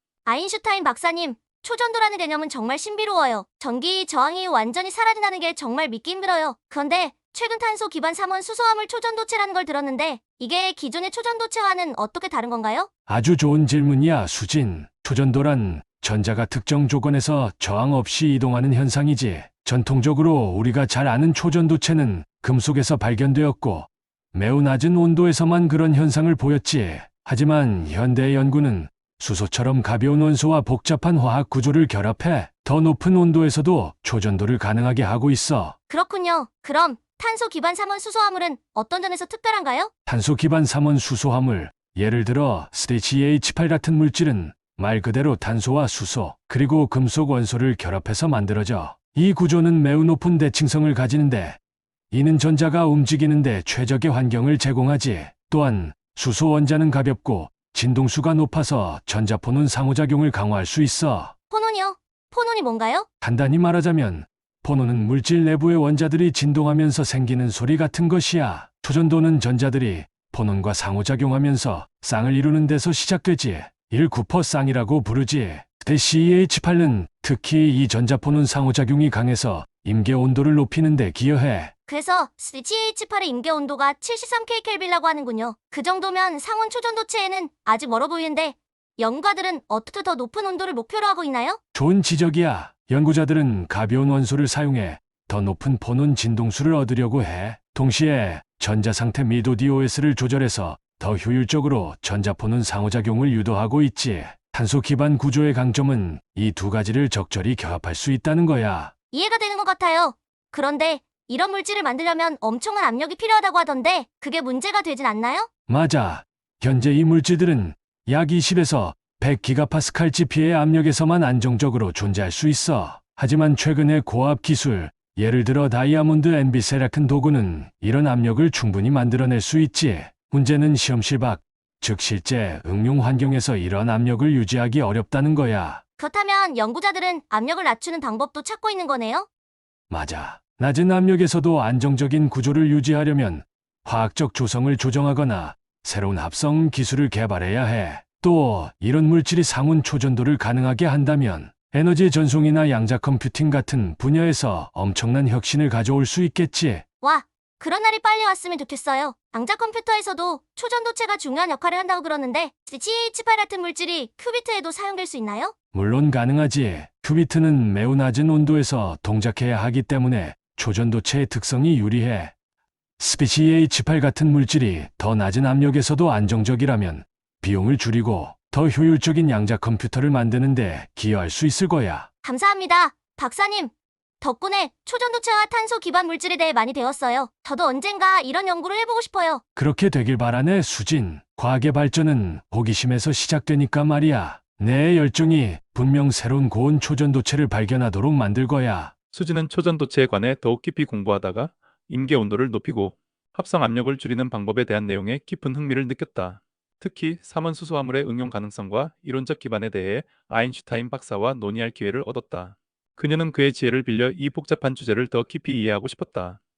아인슈타인 박사님, 초전도라는 개념은 정말 신비로워요. 전기 저항이 완전히 사라진다는 게 정말 믿기 힘들어요. 그런데 최근 탄소 기반 삼원 수소화물 초전도체라는 걸 들었는데 이게 기존의 초전도체와는 어떻게 다른 건가요? 아주 좋은 질문이야, 수진. 초전도란 전자가 특정 조건에서 저항 없이 이동하는 현상이지. 전통적으로 우리가 잘 아는 초전도체는 금속에서 발견되었고 매우 낮은 온도에서만 그런 현상을 보였지. 하지만 현대 연구는 수소처럼 가벼운 원소와 복잡한 화학 구조를 결합해 더 높은 온도에서도 초전도를 가능하게 하고 있어. 그렇군요. 그럼 탄소 기반 삼원 수소화물은 어떤 점에서 특별한가요? 탄소 기반 삼원 수소화물, 예를 들어 스테이치-H8 같은 물질은 말 그대로 탄소와 수소, 그리고 금속 원소를 결합해서 만들어져. 이 구조는 매우 높은 대칭성을 가지는데 이는 전자가 움직이는데 최적의 환경을 제공하지. 또한 수소 원자는 가볍고 진동수가 높아서 전자포는 상호작용을 강화할 수 있어. 포논이요? 포논이 뭔가요? 간단히 말하자면 포노는 물질 내부의 원자들이 진동하면서 생기는 소리 같은 것이야. 초전도는 전자들이 포논과 상호작용하면서 쌍을 이루는 데서 시작되지. 이를 구퍼 쌍이라고 부르지. 대 CH8는 특히 이 전자포는 상호작용이 강해서 임계 온도를 높이는 데 기여해. 그래서 CH8의 임계 온도가 73kkelvin이라고 하는군요. 그 정도면 상온 초전도체에는 아직 멀어 보이는데 연구가들은 어떻게 더 높은 온도를 목표로 하고 있나요? 좋은 지적이야. 연구자들은 가벼운 원소를 사용해 더 높은 포논 진동수를 얻으려고 해. 동시에 전자 상태 미도 DOS를 조절해서 더 효율적으로 전자포는 상호작용을 유도하고 있지. 탄소 기반 구조의 강점은 이 두 가지를 적절히 결합할 수 있다는 거야. 이해가 되는 것 같아요. 그런데 이런 물질을 만들려면 엄청난 압력이 필요하다고 하던데 그게 문제가 되진 않나요? 맞아. 현재 이 물질들은 약 20에서 100기가파스칼 GP의 압력에서만 안정적으로 존재할 수 있어. 하지만 최근의 고압 기술, 예를 들어 다이아몬드 엠비세라큰 도구는 이런 압력을 충분히 만들어낼 수 있지. 문제는 실험실 밖, 즉 실제 응용 환경에서 이런 압력을 유지하기 어렵다는 거야. 그렇다면 연구자들은 압력을 낮추는 방법도 찾고 있는 거네요? 맞아. 낮은 압력에서도 안정적인 구조를 유지하려면 화학적 조성을 조정하거나 새로운 합성 기술을 개발해야 해. 또 이런 물질이 상온 초전도를 가능하게 한다면 에너지 전송이나 양자 컴퓨팅 같은 분야에서 엄청난 혁신을 가져올 수 있겠지. 와, 그런 날이 빨리 왔으면 좋겠어요. 양자 컴퓨터에서도 초전도체가 중요한 역할을 한다고 그러는데 CH8 같은 물질이 큐비트에도 사용될 수 있나요? 물론 가능하지. 큐비트는 매우 낮은 온도에서 동작해야 하기 때문에 초전도체의 특성이 유리해. 스피치 H8 같은 물질이 더 낮은 압력에서도 안정적이라면 비용을 줄이고 더 효율적인 양자 컴퓨터를 만드는데 기여할 수 있을 거야. 감사합니다. 박사님. 덕분에 초전도체와 탄소 기반 물질에 대해 많이 배웠어요. 저도 언젠가 이런 연구를 해보고 싶어요. 그렇게 되길 바라네, 수진. 과학의 발전은 호기심에서 시작되니까 말이야. 내 열정이 분명 새로운 고온 초전도체를 발견하도록 만들 거야. 수지는 초전도체에 관해 더욱 깊이 공부하다가 임계 온도를 높이고 합성 압력을 줄이는 방법에 대한 내용에 깊은 흥미를 느꼈다. 특히 삼원 수소화물의 응용 가능성과 이론적 기반에 대해 아인슈타인 박사와 논의할 기회를 얻었다. 그녀는 그의 지혜를 빌려 이 복잡한 주제를 더 깊이 이해하고 싶었다.